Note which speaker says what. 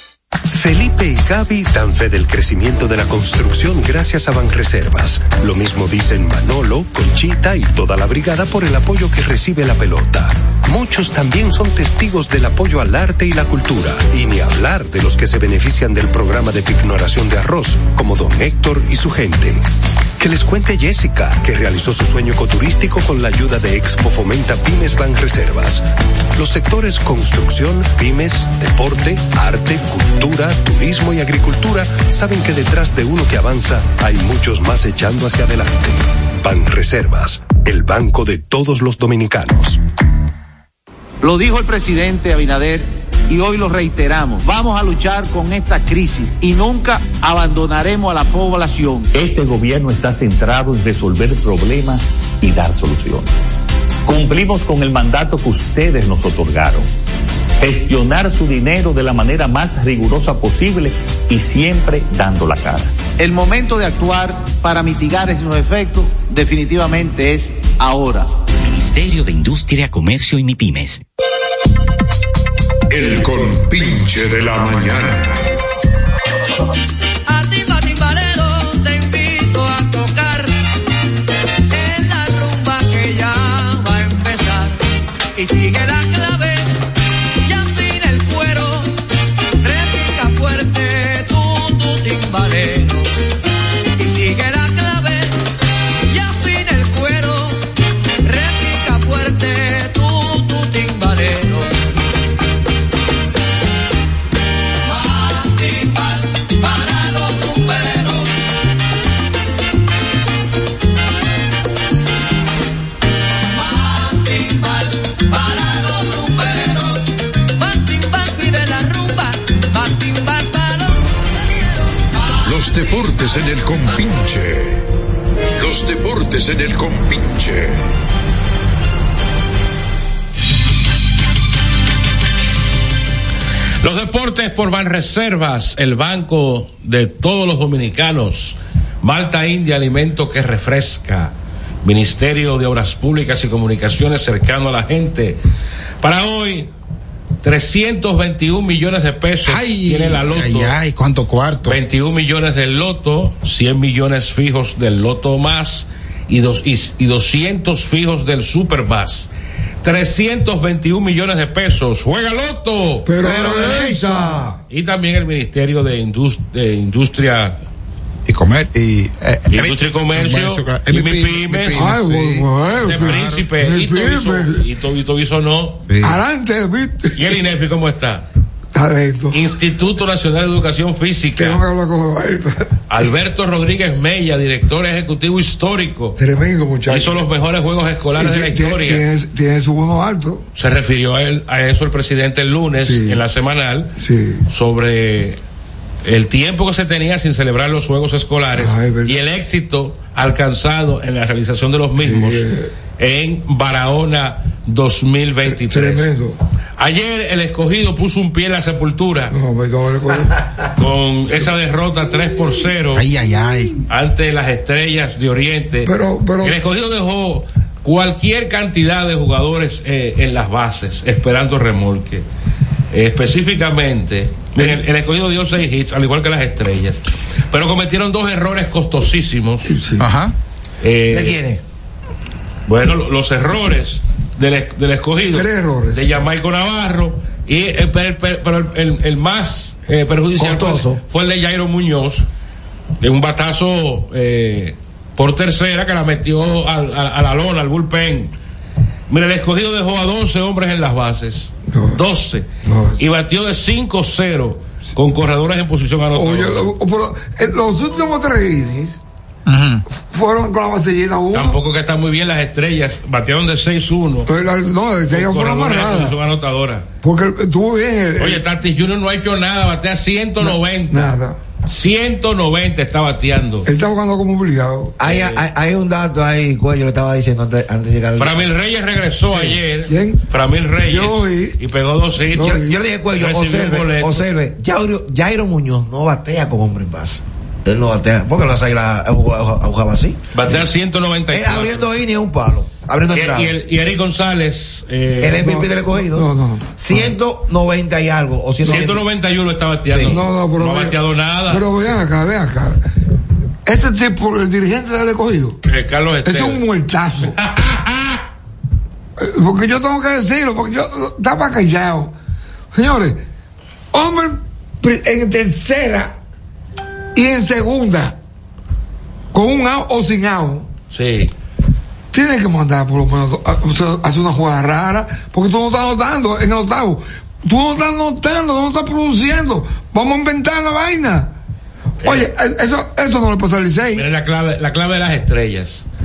Speaker 1: Felipe y Gaby dan fe del crecimiento de la construcción gracias a Banreservas. Lo mismo dicen Manolo, Conchita y toda la brigada por el apoyo que recibe la pelota. Muchos también son testigos del apoyo al arte y la cultura, y ni hablar de los que se benefician del programa de pignoración de arroz, como don Héctor y su gente. Que les cuente Jessica, que realizó su sueño ecoturístico con la ayuda de Expo Fomenta Pymes Banreservas. Los sectores construcción, pymes, deporte, arte, cultura, turismo y agricultura saben que detrás de uno que avanza hay muchos más echando hacia adelante. Banreservas, el banco de todos los dominicanos.
Speaker 2: Lo dijo el presidente Abinader y hoy lo reiteramos. Vamos a luchar con esta crisis y nunca abandonaremos a la población.
Speaker 3: Este gobierno está centrado en resolver problemas y dar soluciones. Cumplimos con el mandato que ustedes nos otorgaron. Gestionar su dinero de la manera más rigurosa posible y siempre dando la cara.
Speaker 2: El momento de actuar para mitigar esos efectos definitivamente es ahora.
Speaker 4: Ministerio de Industria, Comercio y MIPIMES.
Speaker 5: El Compinche de la Mañana.
Speaker 6: A ti, timbalero, te invito a tocar en la rumba que ya va a empezar. Y sigue la clave, ya afina el cuero, repica fuerte tu, tu timbalero. Y sigue la clave, ya afina el cuero, repica fuerte tu, tu timbalero. Más timbal para los rumberos. Más timbal para los rumberos. Más timbal pide la rumba, más timbal para los
Speaker 5: Los deportes en el Compinche. Los deportes en el Compinche.
Speaker 7: Los deportes por Banreservas, el banco de todos los dominicanos. Malta India, alimento que refresca. Ministerio de Obras Públicas y Comunicaciones cercano a la gente. Para hoy, 321 millones de pesos tiene la loto.
Speaker 8: Ay, ay, cuánto cuarto.
Speaker 7: 21 millones del loto, 100 millones fijos del loto más y, dos, y, y 200 fijos del super más. 321 millones de pesos. Juega Loto.
Speaker 9: Pero regresa.
Speaker 7: Y también el Ministerio de, Indust- de Industria.
Speaker 8: Y comer y, eh,
Speaker 7: Industria y Comercio,
Speaker 8: Comercio,
Speaker 7: y
Speaker 8: eh,
Speaker 7: mi
Speaker 8: MIPIMES,
Speaker 7: pymes,
Speaker 9: Ay, bueno,
Speaker 7: ese
Speaker 9: claro.
Speaker 7: príncipe,
Speaker 9: Mi
Speaker 7: y todo hizo-
Speaker 9: pymes.
Speaker 7: y todo- y todo hizo no.
Speaker 9: Adelante, ¿viste?
Speaker 7: ¿Y el INEFI cómo está?
Speaker 9: Correcto.
Speaker 7: Instituto Nacional de Educación Física.
Speaker 9: Tengo que hablar con Roberto.
Speaker 7: Alberto Rodríguez Mella, director ejecutivo histórico.
Speaker 9: Tremendo, muchacho.
Speaker 7: Hizo los mejores juegos escolares de la
Speaker 9: Y tiene-
Speaker 7: historia.
Speaker 9: Tiene, tiene su bono alto.
Speaker 7: Se refirió a, él- a eso el presidente el lunes en la semanal sobre el tiempo que se tenía sin celebrar los juegos escolares y el éxito alcanzado en la realización de los mismos en Barahona 2023.
Speaker 9: Tremendo.
Speaker 7: Ayer el escogido puso un pie en la sepultura
Speaker 9: No, pues, no, no, no.
Speaker 7: con esa derrota 3 por 0
Speaker 8: Ay, ay, ay.
Speaker 7: ante las estrellas de Oriente.
Speaker 9: Pero- pero-
Speaker 7: el escogido dejó cualquier cantidad de jugadores eh, en las bases, esperando remolque. Eh, específicamente,
Speaker 9: Eh.
Speaker 7: miren, el, escogido dio seis hits, al igual que las estrellas. Pero cometieron dos errores costosísimos.
Speaker 8: Ajá.
Speaker 7: Eh,
Speaker 10: ¿Qué tiene?
Speaker 7: bueno, lo- los errores del, es- del escogido.
Speaker 9: Tres errores.
Speaker 7: De Jamaico Navarro. Y eh, per- per- pero el, el- el más eh, perjudicial fue, fue el de Jairo Muñoz. De un batazo eh, por tercera que la metió al- a, a la lona, al bullpen. Mira, el escogido dejó a 12 hombres en las bases. 12. Y batió de 5-0 con corredores en posición
Speaker 9: Oye,
Speaker 7: anotadora.
Speaker 9: o- o- pero, eh, los últimos tres innings fueron con la base llena uno.
Speaker 7: Tampoco que están muy bien las estrellas. Batearon de 6-1.
Speaker 9: Pero la- no, la estrella
Speaker 7: Con
Speaker 9: fue
Speaker 7: corredores en
Speaker 9: una amarrada.
Speaker 7: posición anotadora.
Speaker 9: Porque estuvo bien. el-
Speaker 7: Oye, Tatis Junior no ha hecho nada, batea 190.
Speaker 9: nada.
Speaker 7: 190 está bateando.
Speaker 9: Él está jugando como obligado.
Speaker 10: Hay, hay, hay un dato ahí, cuello, le estaba diciendo antes, antes de llegar. al-
Speaker 7: Framil Reyes regresó ayer. Framil Reyes.
Speaker 10: Yo oí.
Speaker 7: y pegó dos hits.
Speaker 10: Yo, yo le dije, cuello,
Speaker 7: Recibió un
Speaker 10: observe,
Speaker 7: boleto.
Speaker 10: observe. Jairo, Jairo Muñoz no batea con hombre en base. Él no batea. Porque las águilas eh, jugaba jugaba así.
Speaker 7: Batea 194.
Speaker 10: Él abriendo y es un palo. Abriendo entrada.
Speaker 7: y, y el, y Eric González. eh,
Speaker 10: El MVP del escogido. 190 y algo. O 190.
Speaker 7: 191 está bateando.
Speaker 10: Sí.
Speaker 7: No,
Speaker 10: No, no, pero
Speaker 7: ha
Speaker 10: ve-
Speaker 7: bateado nada.
Speaker 9: Pero vean acá, vean acá. Ese tipo, el dirigente del escogido,
Speaker 7: Eh, Carlos
Speaker 9: ese es
Speaker 7: Esteves.
Speaker 9: un muertazo. Eh, porque yo tengo que decirlo, porque yo estaba callado. Señores, hombre pri- en tercera y en segunda, con un out o sin out,
Speaker 7: Sí.
Speaker 9: tiene que mandar por lo menos a- o sea, hacer una jugada rara, porque tú no estás notando en el octavo. Tú no estás notando, no estás produciendo. Vamos a inventar la vaina. Oye, eh, eso, eso no le pasa al Licey.
Speaker 7: Mira la clave, la clave de las estrellas.